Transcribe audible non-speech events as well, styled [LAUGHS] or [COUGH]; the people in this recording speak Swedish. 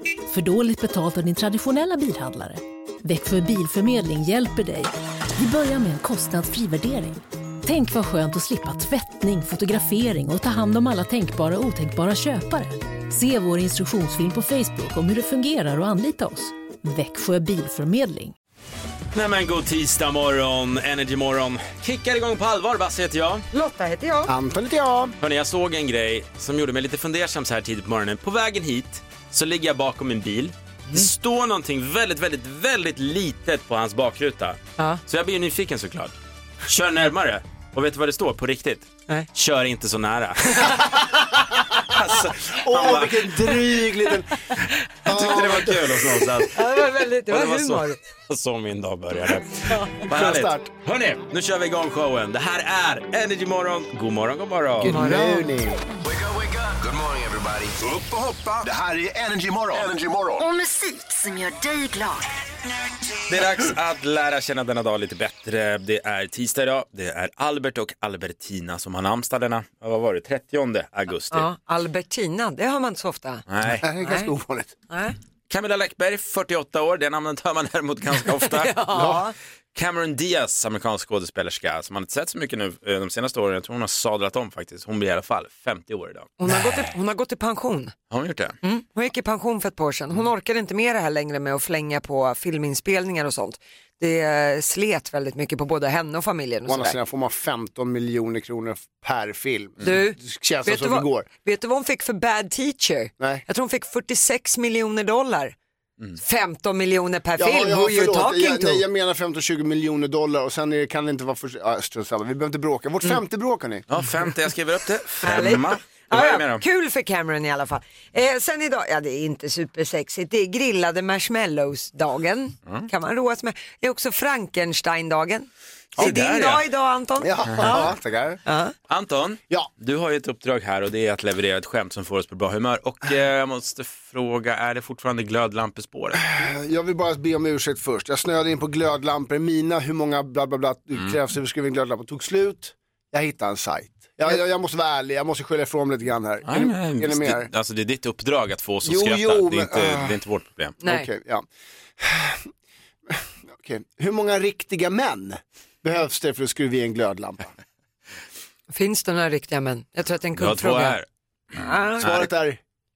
För dåligt betalt av din traditionella bilhandlare? Växjö Bilförmedling hjälper dig. Vi börjar med en kostnadsfri värdering. Tänk vad skönt att slippa tvättning, fotografering och ta hand om alla tänkbara och otänkbara köpare. Se vår instruktionsfilm på Facebook om hur det fungerar och anlita oss. Växjö Bilförmedling. Nej men god tisdag morgon, energy morgon. Kickar igång på allvar, Basse heter jag. Lotta heter jag. Anton heter jag. Hörni, jag såg en grej som gjorde mig lite fundersam så här tidigt på morgonen. På vägen hit så ligger jag bakom en bil. Mm. Det står någonting väldigt, väldigt, väldigt litet på hans bakruta. Ja. Så jag blir ju nyfiken såklart. Kör närmare. Och vet du vad det står på riktigt? Nej. Kör inte så [LAUGHS] nära. alltså, Åh, man bara, vilken dryg liten... jag tyckte det var kul också någonstans. Ja, det var väldigt, det Och var så, humor. [LAUGHS] så min dag började. [LAUGHS] Vad Bra härligt. start. Hörni, nu kör vi igång showen. Det här är Energy Morgon. God morgon, god morgon. Nu ni. Wake up, wake up. Good morning everybody. Upp och hoppa. Det här är Energy Morgon. Energy Morgon. Och musik som gör dig glad. Det är dags att lära känna denna dag lite bättre. Det är tisdag idag. Det är Albert och Albertina som har namnsdag denna, ja, vad var det, 30 augusti. Ja, Albertina, det hör man inte så ofta. Nej. Det här är ganska Nej. ovanligt. Nej. Camilla Läckberg, 48 år, det namnet hör man däremot ganska ofta. [LAUGHS] Ja. Cameron Diaz, amerikansk skådespelerska, som man inte sett så mycket nu eh, de senaste åren. Jag tror hon har sadlat om faktiskt. Hon blir i alla fall 50 år idag. Hon, har gått i, hon har gått i pension. Har hon gjort det? Mm. Hon gick i pension för ett par år sedan. Hon orkade inte med det här längre med att flänga på filminspelningar och sånt. Det eh, slet väldigt mycket på både henne och familjen. Å Och andra sådär. sidan får man 15 miljoner kronor per film. Du, det känns som du det vad, går. vet du vad hon fick för bad teacher? Nej. Mm. Jag tror hon fick 46 miljoner dollar. 15 miljoner per film, who you förlåt. talking jag, to? nej, jag menar 15-20 miljoner dollar och sen är det, kan det inte vara för... Ja, strunt samma. vi behöver inte bråka. Vårt Mm. femte bråk hörni. Ja, 50. Jag skriver upp det. Härligt. Femma. Det var Ja, det ja, med då. kul för Cameron i alla fall. Eh, sen idag, ja det är inte supersexigt, det är grillade marshmallows-dagen. Mm. Kan man roa sig med. Det är också Frankenstein-dagen. det är där, din ja. dag idag Anton. Ja, ja. tackar. Anton, Ja. du har ju ett uppdrag här och det är att leverera ett skämt som får oss på bra humör. Och eh, jag måste fråga, är det fortfarande glödlampespåret? Jag vill bara be om ursäkt först. Jag snöade in på glödlampor. Mina, hur många bla bla bla Mm. krävs det för att skriva en glödlampa? Tog slut. Jag hittade en sajt. Jag, jag, jag måste vara ärlig, jag måste skylla ifrån mig lite grann här. är, ni- är ni med? här? det, alltså det är ditt uppdrag att få oss att Jo, skratta. jo, det, är men, inte, ah. det är inte vårt problem. Nej. Okej, ja. [SIGHS] Okej. Hur många riktiga män behövs det för att skruva i en glödlampa? Finns det några riktiga män? Jag tror att det är en Du har kul två fråga. här. Ah, Svaret är